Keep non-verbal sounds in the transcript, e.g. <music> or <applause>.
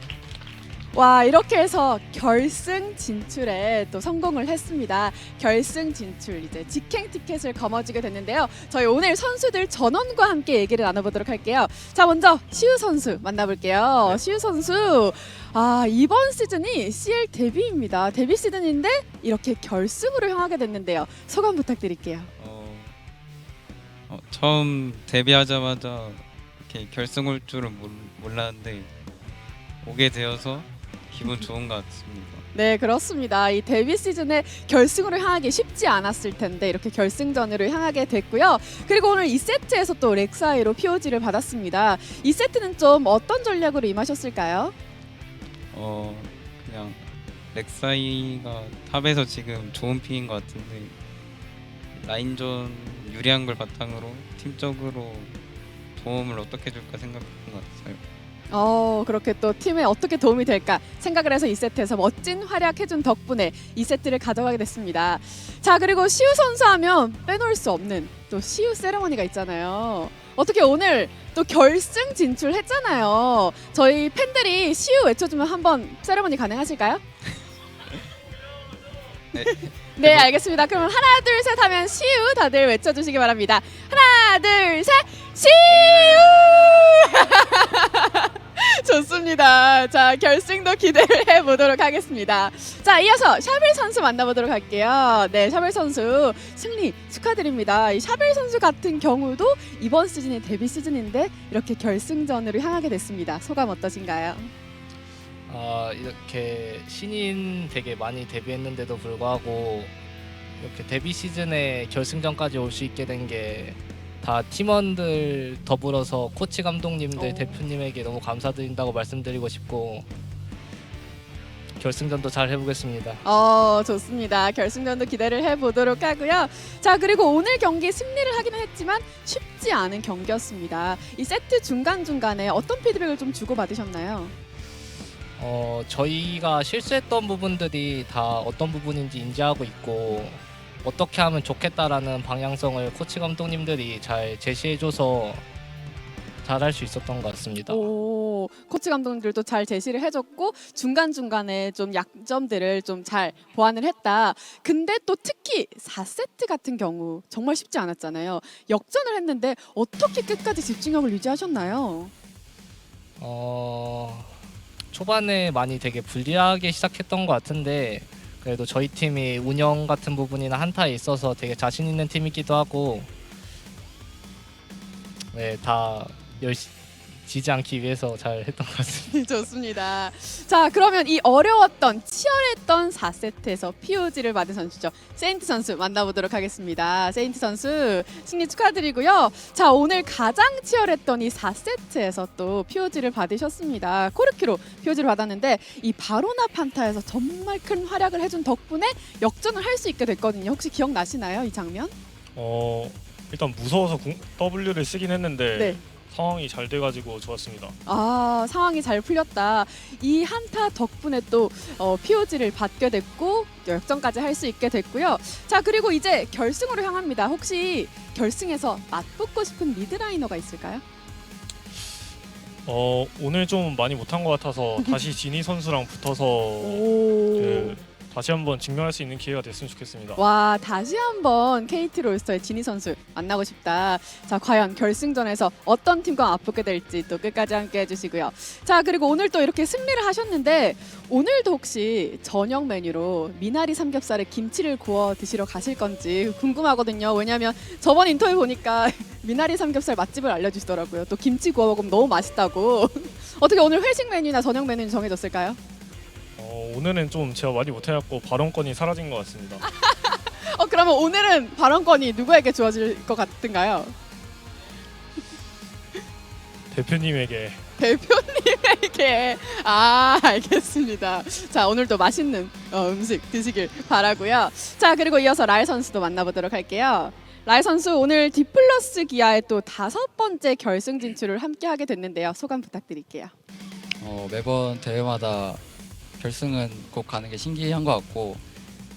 와 이렇게 해서 결승 진출에 또 성공을 했습니다. 결승 진출 이제 직행 티켓을 거머쥐게 됐는데요. 저희 오늘 선수들 전원과 함께 얘기를 나눠보도록 할게요. 자 먼저 시우 선수 만나볼게요. 시우 선수 아 이번 시즌이 CL 데뷔입니다. 데뷔 시즌인데 이렇게 결승으로 향하게 됐는데요. 소감 부탁드릴게요. 어, 어, 처음 데뷔하자마자 이렇게 결승 올 줄은 몰, 몰랐는데 오게 되어서 기분 좋은 것 같습니다. 네, 그렇습니다. 이 데뷔 시즌에 결승으로 향하기 쉽지 않았을 텐데 이렇게 결승전으로 향하게 됐고요. 그리고 오늘 2세트에서 또 렉사이로 POG를 받았습니다. 2세트는 좀 어떤 전략으로 임하셨을까요? 어 그냥 렉사이가 탑에서 지금 좋은 픽인 것 같은데 라인전 유리한 걸 바탕으로 팀적으로 도움을 어떻게 줄까 생각했던 것 같아요. 어, 그렇게 또 팀에 어떻게 도움이 될까 생각을 해서 2세트에서 멋진 활약해준 덕분에 2세트를 가져가게 됐습니다. 자, 그리고 시우 선수 하면 빼놓을 수 없는 또 시우 세레머니가 있잖아요. 어떻게 오늘 또 결승 진출했잖아요. 저희 팬들이 시우 외쳐주면 한번 세레머니 가능하실까요? 네. <laughs> 네, 알겠습니다. 그러면 하나, 둘, 셋 하면 시우 다들 외쳐주시기 바랍니다. 하나, 둘, 셋, 시우! <laughs> 좋습니다. 자, 결승도 기대를 <laughs> 해보도록 하겠습니다. 자, 이어서 샤벨 선수 만나보도록 할게요. 네, 샤벨 선수 승리 축하드립니다. 이 샤벨 선수 같은 경우도 이번 시즌이 데뷔 시즌인데 이렇게 결승전으로 향하게 됐습니다. 소감 어떠신가요? 아 이렇게 신인 되게 많이 데뷔했는데도 불구하고 이렇게 데뷔 시즌에 결승전까지 올 수 있게 된게 다 팀원들 더불어서 코치 감독님들 오. 대표님에게 너무 감사드린다고 말씀드리고 싶고 결승전도 잘 해보겠습니다. 어, 좋습니다. 결승전도 기대를 해보도록 하고요. 자, 그리고 오늘 경기 승리를 하기는 했지만 쉽지 않은 경기였습니다. 이 세트 중간 중간에 어떤 피드백을 좀 주고 받으셨나요? 어 저희가 실수했던 부분들이 다 어떤 부분인지 인지하고 있고 어떻게 하면 좋겠다라는 방향성을 코치 감독님들이 잘 제시해줘서 잘할 수 있었던 것 같습니다. 오, 코치 감독님들도 잘 제시를 해줬고 중간 중간에 좀 약점들을 좀 잘 보완을 했다. 근데 또 특히 4세트 같은 경우 정말 쉽지 않았잖아요. 역전을 했는데 어떻게 끝까지 집중력을 유지하셨나요? 어 초반에 많이 되게 불리하게 시작했던 것 같은데 그래도 저희 팀이 운영 같은 부분이나 한타에 있어서 되게 자신 있는 팀이기도 하고 네 다 열심 지지 않기 위해서 잘 했던 것 같습니다. <laughs> 좋습니다. 자, 그러면 이 어려웠던 치열했던 4세트에서 POG를 받은 선수죠. 세인트 선수 만나보도록 하겠습니다. 세인트 선수 승리 축하드리고요. 자, 오늘 가장 치열했던 이 4세트에서 또 POG를 받으셨습니다. 코르키로 POG를 받았는데 이 바로나 판타에서 정말 큰 활약을 해준 덕분에 역전을 할 수 있게 됐거든요. 혹시 기억나시나요? 이 장면? 어 일단 무서워서 공, W를 쓰긴 했는데 네. 상황이 잘 돼가지고 좋았습니다. 아 상황이 잘 풀렸다. 이 한타 덕분에 또 어, POG를 받게 됐고 또 역전까지 할 수 있게 됐고요. 자 그리고 이제 결승으로 향합니다. 혹시 결승에서 맞붙고 싶은 미드라이너가 있을까요? 어 오늘 좀 많이 못한 것 같아서 다시 <laughs> 지니 선수랑 붙어서 오. 그 다시 한번 증명할 수 있는 기회가 됐으면 좋겠습니다. 와 다시 한번 KT 롤스터의 지니 선수 만나고 싶다. 자 과연 결승전에서 어떤 팀과 맞붙게 될지 또 끝까지 함께 해주시고요. 자 그리고 오늘 또 이렇게 승리를 하셨는데 오늘도 혹시 저녁 메뉴로 미나리 삼겹살에 김치를 구워 드시러 가실 건지 궁금하거든요. 왜냐하면 저번 인터뷰 보니까 <laughs> 미나리 삼겹살 맛집을 알려주시더라고요. 또 김치 구워 먹으면 너무 맛있다고. <laughs> 어떻게 오늘 회식 메뉴나 저녁 메뉴 정해졌을까요? 어 오늘은 좀 제가 많이 못해갖고 발언권이 사라진 것 같습니다. <laughs> 어 그러면 오늘은 발언권이 누구에게 주어질 것 같은가요? 대표님에게 대표님 이렇게 아 알겠습니다. 자 오늘도 맛있는 어, 음식 드시길 바라고요. 자 그리고 이어서 라일 선수도 만나보도록 할게요. 라일 선수 오늘 디플러스 기아의 또 다섯 번째 결승 진출을 함께 하게 됐는데요. 소감 부탁드릴게요. 어, 매번 대회마다 결승은 꼭 가는 게 신기한 것 같고